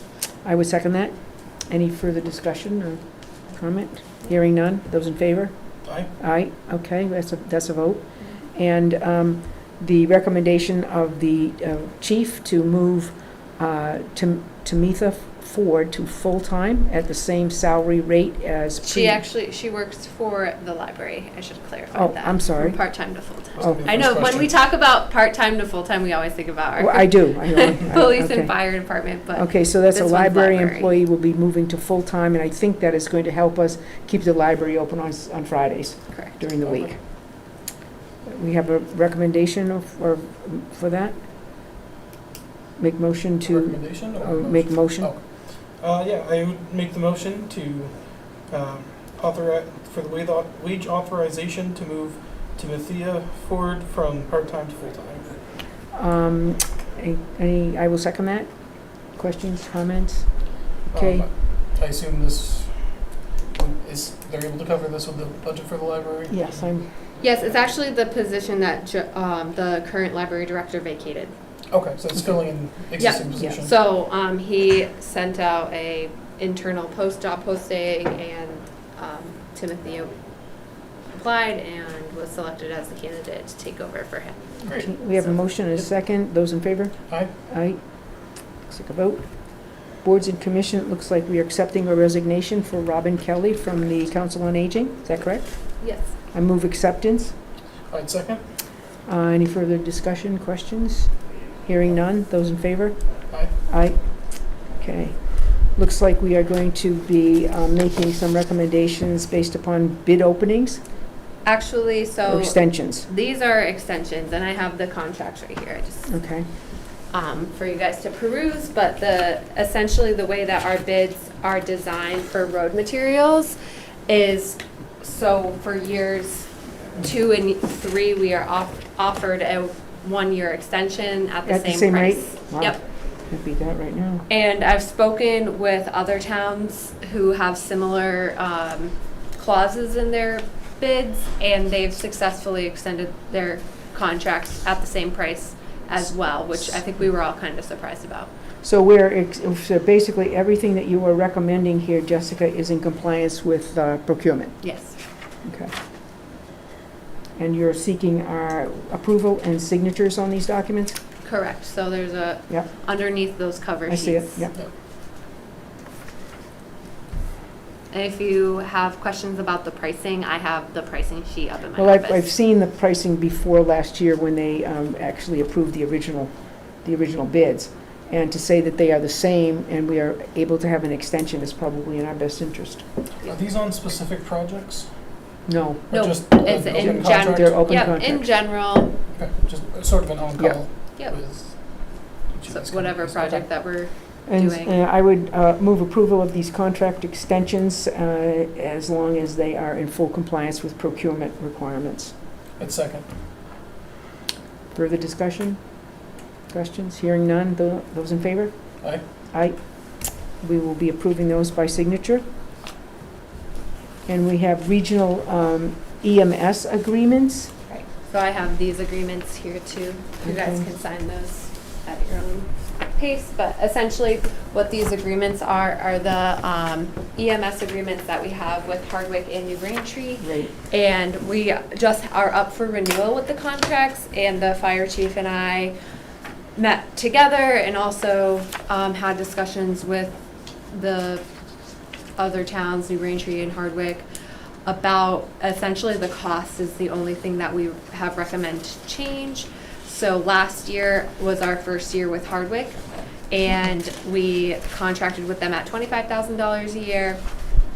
I would second that. Any further discussion or comment? Hearing none. Those in favor? Aye. Aye, okay, that's a, that's a vote. And um, the recommendation of the uh, chief to move uh, Tam- Tamitha Ford to full-time at the same salary rate as. pre- She actually, she works for the library, I should clarify Oh, that. I'm sorry. From part-time to full-time. That's gonna be the Oh, I know, first when we question. talk about part-time to full-time, we always think about Well, Oh, I our do, I know. I- police okay. and fire department, but Okay, so that's a This one's library library. employee will be moving to full-time, and I think that is going to help us keep the library open on, s- on Fridays correct. during the Okay. week. We have a recommendation of- or, for that? Make motion to Recommendation Uh, or motion? Make motion. Oh. Uh, yeah, I would make the motion to, um, authorize, for the wage au- wage authorization to move Timothea Ford from part-time to full-time. Um, a- Any, I will second that. Questions, comments? Okay. Um, I assume this, would- is, they're able to cover this with the budget for the library? Yes, I'm, Yes, it's actually the position that ju- um, the current library director vacated. Okay, so it's filling in existing position. So um, he sent out a internal post job posting, and um, Timothy applied and was selected as the candidate to take over for him. Great, we have a motion and a second. Those in favor? aye, Aye. Looks like a vote. Boards and commission, it looks like we are accepting a resignation for Robin Kelly from the Council on Aging. Is that correct? Yes. I move acceptance. I'd second, Uh, Any further discussion, questions? Hearing none. Those in favor? aye, Aye. Okay. Looks like we are going to be um, making some recommendations based upon bid openings Actually, or so extensions. these are extensions, and I have the contracts right here. I just Okay. um, for you guys to peruse, but the, essentially the way that our bids are designed for road materials is, so for years two and three, we are off, offered a one-year extension at the same rate? price. Wow. Yep. Can't beat that right now. And I've spoken with other towns who have similar um, clauses in their bids, and they've successfully extended their contracts at the same price as well, which I think we were all kind of surprised about. So we're, ex- so basically, everything that you are recommending here, Jessica, is in compliance with uh, procurement. Yes. Okay. And you're seeking our approval and signatures on these documents? Correct, so there's a, Yep. underneath those cover I sheets. see it, yep. And if you have questions about the pricing, I have the pricing sheet up in my Well, I've, I've office. seen the pricing before last year when they um, actually approved the original, the original bids. And to say that they are the same and we are able to have an extension is probably in our best interest. are these on specific projects? No, Or No, just it's an in gen- open contract? they're open Yep, in contracts. general, Okay, just sort of an on-call Yep. with. each of so these whatever companies. project that we're, And Doing. uh, I would uh, move approval of these contract extensions uh, as long as they are in full compliance with procurement requirements. Okay, I'd second, Further discussion? Questions? Hearing none. Tho- Those in favor? aye, Aye. We will be approving those by signature. And we have regional um, EMS agreements. so I have these agreements here too. You guys Okay. can sign those at your own pace, but essentially what these agreements are, are the um, EMS agreements that we have with Hardwick and New Braintree. Right. And we just are up for renewal with the contracts, and the fire chief and I met together and also um, had discussions with the other towns, New Braintree and Hardwick, about essentially the cost is the only thing that we have recommended change. So last year was our first year with Hardwick, and we contracted with them at twenty-five thousand dollars a year.